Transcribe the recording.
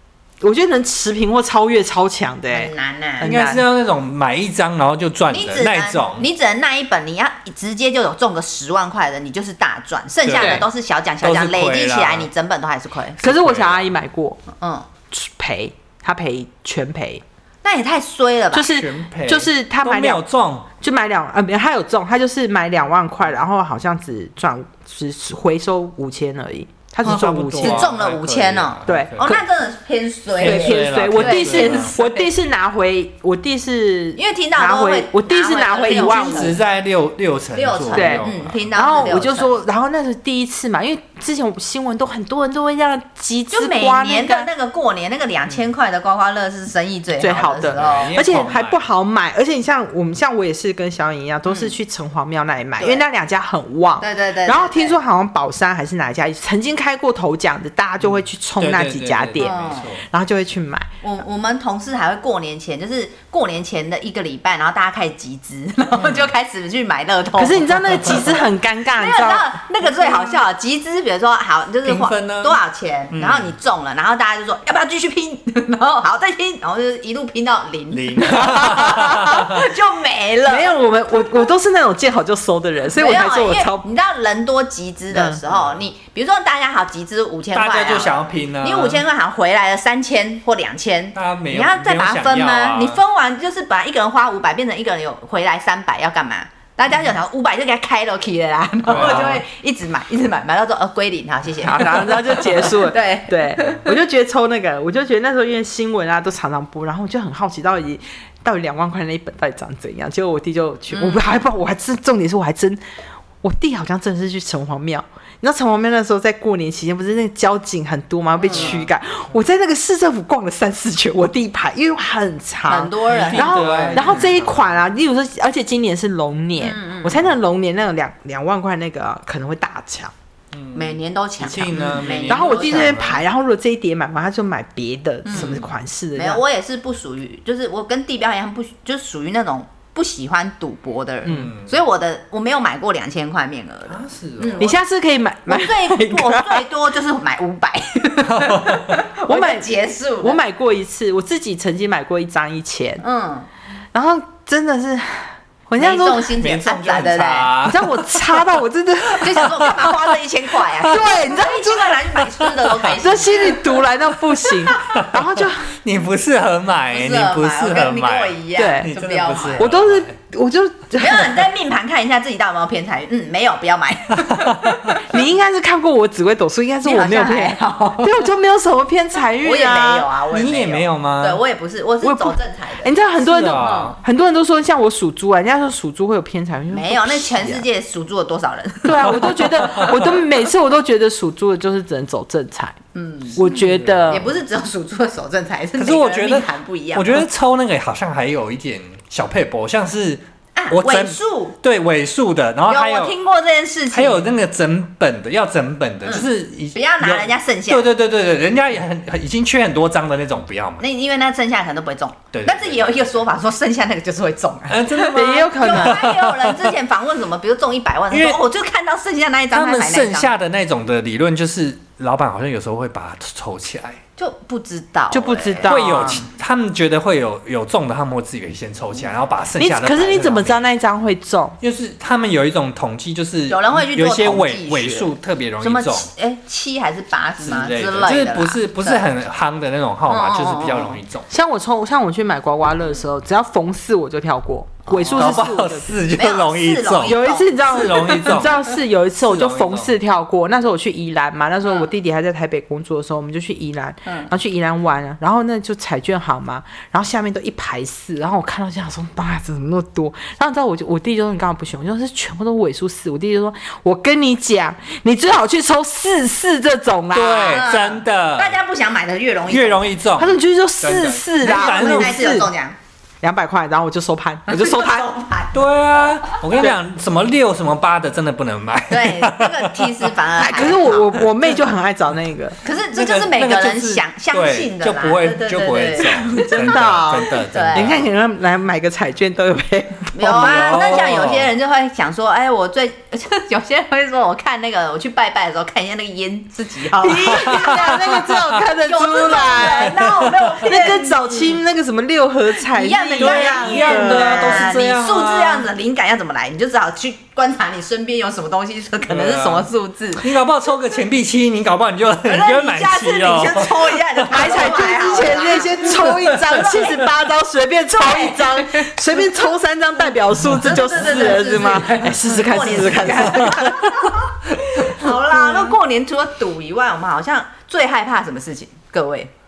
我觉得能持平或超越超强的、欸哎很，难呐、应该是要那种买一张然后就赚你的只那种能，你只能那一本，你要直接就有中个十万块的，你就是大赚，剩下的对都是小奖小奖，都是累亏积起啦来你整本都还是亏。可是我小阿姨买过嗯，赔，她赔全赔，那也太衰了吧？就是全赔就是她都买没有两中，就买两呃没有，她有中，她就是买两万块，然后好像只赚只回收五千而已，她只差赚不五多千啊，只中了还可以5000哦还对可以哦，那真的是偏衰、对哎对欸。偏偏衰衰啦我弟偏是衰啦，我弟是拿回，我弟是因为听到拿都回会，，我弟是拿回一万均五。值在六六成六成，左对右嗯吧，听到然是后六我就成说，然后那是第一次嘛，因为之前我们新闻都很多人都会这样集就资每刮那年的个，那个过年那个两千块的刮刮乐是生意最最好好的时的候，对而且还不好买。而且你像我们，像我也是跟小颖一样，都是去城隍庙那里买，嗯对因为那两家很旺。对对对对然后听说好像宝山还是哪一家曾经开过头奖的，大家就会去冲对那对几对家对对店，嗯没错然后就会去买。我我们同事还会过年前，就是过年前的一个礼拜，然后大家开始集 资，然后就开始去买乐透。可是你知道那个集资很尴尬，哦 没你有，知你知道道那个最好笑，集资，比如说好，就是平花分呢多少钱，嗯然后你中了，然后大家就说要不要继续拼， 然后好再拼，然后就是一路拼到零，零， 就没了。没有，我们我我都是那种见好就收的人，所以我没有才说我因为超你嗯知道人多集资的时候，你比如说大家好集资五千块，大家就想要拼啊，你五千块好像回来了三千或两千，大家没你有要再把它分吗？没有想要啊你分完就是把一个人花五百，变成一个人有回来三百，要干嘛？大家就想五百就给他开了 k 了啦，然后就会一直买，一直买，买到说呃归零，好谢谢。嗯啊好，然后然后就结束了。 对对，我就觉得抽那个，我就觉得那时候因为新闻啊都常常播，然后我就很好奇到底到底两万块那一本到底长怎样。结果我弟就去，嗯我还不我还真重点是我还真。我弟好像真的是去城隍庙，你知道城隍庙那时候在过年期间，不是那个交警很多吗？被驱赶。嗯我在那个市政府逛了三四圈，我第一排，因为很长，很多人一定然后的啊，然后这一一定的款啊，例如说，而且今年是龙年，嗯我猜那龙年那个两两万块那个啊可能会大抢。每年都抢一，定呢每年每年然后我都弟抢这边排，然后如果这一叠买完，他就买别的什么款式的嗯这没有，样。我也是不属于，就是我跟地标一样不，就属于那种不喜欢赌博的人，嗯所以我的我没有买过两千块面额的。啊是哦嗯你下次可以买我买最 我最多就是买五百，我买就结束了，我买过一次，我自己曾经买过一张一千，嗯，然然后真的是，我那没时候中心没点中就啊很对差不啊你，知道我差到我真的，对？就想说干嘛花这一千块啊？ 对，你知道。一千块拿去买吃的都可以这心里毒来到不行，然后就 你不适合买，你不适适合合啊买，我跟你跟我买，一样，对你就真的要不适买合。我都是我就没有，你在命盘看一下自己到底有没有偏财运。嗯，没有，不要买。你应该是看过我紫微斗数，应该是我没有偏你好像还，对，我就没有什么偏财运啊。我也没有啊，我你也也没有吗对我也不是，我是我也不走正财哎、的。你知道很多人是都、啊很多人都说像我属猪啊，人家说属猪会有偏财运，哦没有，那啊全界。世界属猪有多少人？ 对啊，我都觉得，我都每次我都觉得属猪的就是只能走正财。嗯，我觉得也不是只有属猪的守正财，是可每是个我人觉得命盘不一样。我觉得抽那个好像还有一点小配博，像是啊，我尾整数对尾数的，然后还有我有听过这件事情，还有那个整本的，要整本的，就是已不要拿有人家剩下对对对对对，人家也很很已经缺很多张的那种，不要 买。那因为那剩下的可能都不会中，对对但是也有一个说法说剩下那个就是会中 啊。嗯，真的对也有吗？可有能。啊，也有人之前访问什么，比如中一百万，他因为说哦我就看到剩下那一张，他买们那一剩张下的那种的理论就是，老板好像有时候会把它抽起来，就不知道欸，就不知道会有啊他们觉得会有有中的，他们会自己先抽起来，然后把剩你下的。可是你怎么知道？那一张会中？就是他们有一种统计，就是有人会去做有一些统计尾学尾数特别容易什么中七哎七还是八是之吗之类类的，啦就是不是不是对很夯的那种号嗯嗯码，嗯就是比较容易中。像我抽，像我去买刮刮乐的时候，只要逢四我就跳过，尾数哦搞是不四五好个四就没有容易四中容易，有一次你知道，四哦容易你中知道是有一次我就逢四四跳过。那时候我去宜兰嘛，那时候我嗯弟弟还在台北工作的时候，我们就去宜兰，嗯然后去宜兰玩啊，然后那就彩券行嘛，然后下面都一排四，然后我看到这样说，妈，这怎么那么多？然后你知道我就我弟就说你干嘛不选？我就说是全部都尾数四，我弟就说我跟你讲，你最好去抽四四这种啦。对，真的，大家不想买的越容易越容易。易中他。说你就去抽真的四四那啦反，正我五那一次有四中奖，两百块，然后我就收盘，我就收摊。盘。对啊，我跟你讲，什么六什么八的真的不能买。 对，这个其实反而还哎好可是我，我我妹就很爱找那个，可是这那就个是每那人就是想相对信的就啦，不会对对就对不会对中， 真的啊真的真哦对的你看你们来买个彩券都有被有啊哦，那像有些人就会想说，哎，我最 就有些人会说，我看那个我去拜拜的时候看一下那个烟是 几 号，有啊那个只有看得这种人，那我没有骗那跟你早期那个什么六合彩一样的，是对样啊一样的啊都是这样啊你数字样子，灵感要怎么来，你就只好去观察你身边有什么东西，说可能是什么数字。你搞不好抽个钱币七，你搞不好你就啊你可就会是你买下次七你哦。 先抽一下，你就买彩券之前那些抽一 张七十八张，随便抽一张， 随便抽三张代表数字 就是了，是吗？哎，试试看，过年试试看，试试啊看。 好啦，那过年除了赌以外，我们好像最害怕什么事情？各位